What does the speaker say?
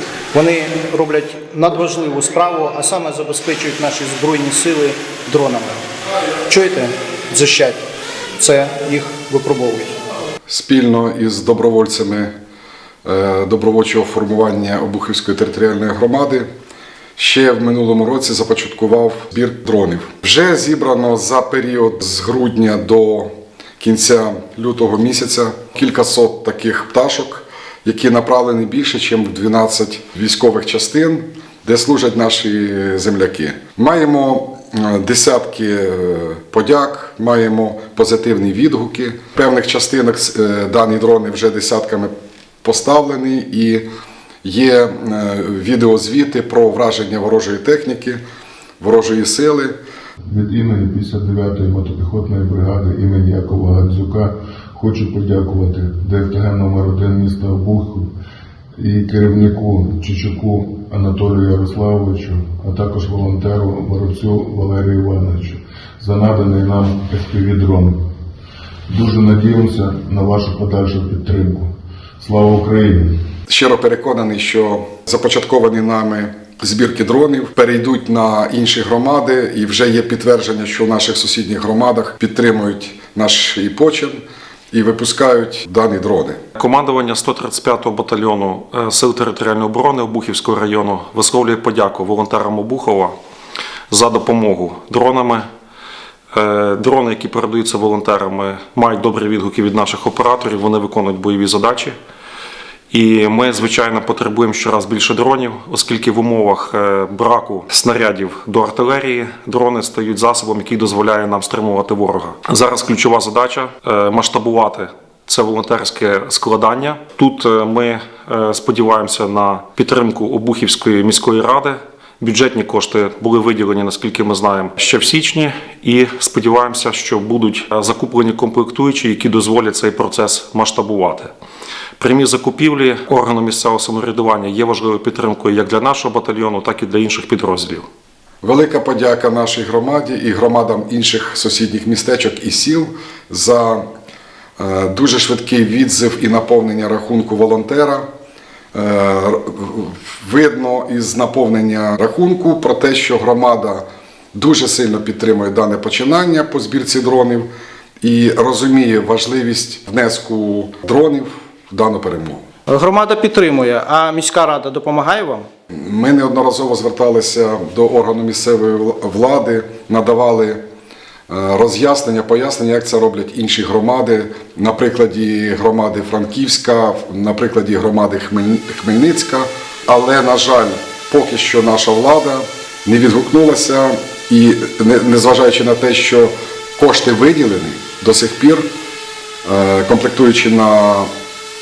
Вони роблять надважливу справу, а саме забезпечують наші збройні сили дронами. Чуєте? Защать. Це їх випробовують. спільно із добровольцями е, добровольчого формування Обухівської територіальної громади ще в минулому році започаткував збір дронів. Вже зібрано за період з грудня до кінця лютого місяця кілька сот таких пташок, які направлені більше, ніж в 12 військових частин, де служать наші земляки. Маємо е, десятки е, подяк, маємо позитивні відгуки. В певних частинах е, дані дрони вже десятками поставлені і є відеозвіти про враження ворожої техніки, ворожої сили. Від імені 59-ї мотопіхотної бригади імені Якова Гадзюка хочу подякувати ДФТГ номер 1 міста Обухів і керівнику Чичуку Анатолію Ярославовичу, а також волонтеру Воробцю Валерію Івановичу за наданий нам FPV-дрон. Дуже надіємося на вашу подальшу підтримку. Слава Україні! Щиро переконаний, що започатковані нами збірки дронів перейдуть на інші громади, і вже є підтвердження, що в наших сусідніх громадах підтримують наш почин і випускають дані дрони. Командування 135-го батальйону е, Сил територіальної оборони Обухівського району висловлює подяку волонтерам Обухова за допомогу дронами. Е, Дрони, які передаються волонтерами, мають добрі відгуки від наших операторів, вони виконують бойові задачі. І ми, звичайно, потребуємо щораз більше дронів, оскільки в умовах е, браку снарядів до артилерії дрони стають засобом, який дозволяє нам стримувати ворога. Зараз ключова задача е, масштабувати це волонтерське складання. Тут е, ми сподіваємося на підтримку Обухівської міської ради. Бюджетні кошти були виділені, наскільки ми знаємо, ще в січні, і сподіваємося, що будуть закуплені комплектуючі, які дозволять цей процес масштабувати. Прямі закупівлі органу місцевого самоврядування є важливою підтримкою як для нашого батальйону, так і для інших підрозділів. Велика подяка нашій громаді і громадам інших сусідніх містечок і сіл за е, дуже швидкий відзив і наповнення рахунку волонтера. Е, Видно із наповнення рахунку про те, що громада дуже сильно підтримує дане починання по збірці дронів і розуміє важливість внеску дронів дану перемогу. Громада підтримує, а міська рада допомагає вам? Ми неодноразово зверталися до органу місцевої влади, надавали е, роз'яснення, пояснення, як це роблять інші громади, на прикладі громади Франківська, на прикладі громади Хмельницька. Але, на жаль, поки що наша влада не відгукнулася і, незважаючи на те, що кошти виділені до сих пір, е, комплектуючи на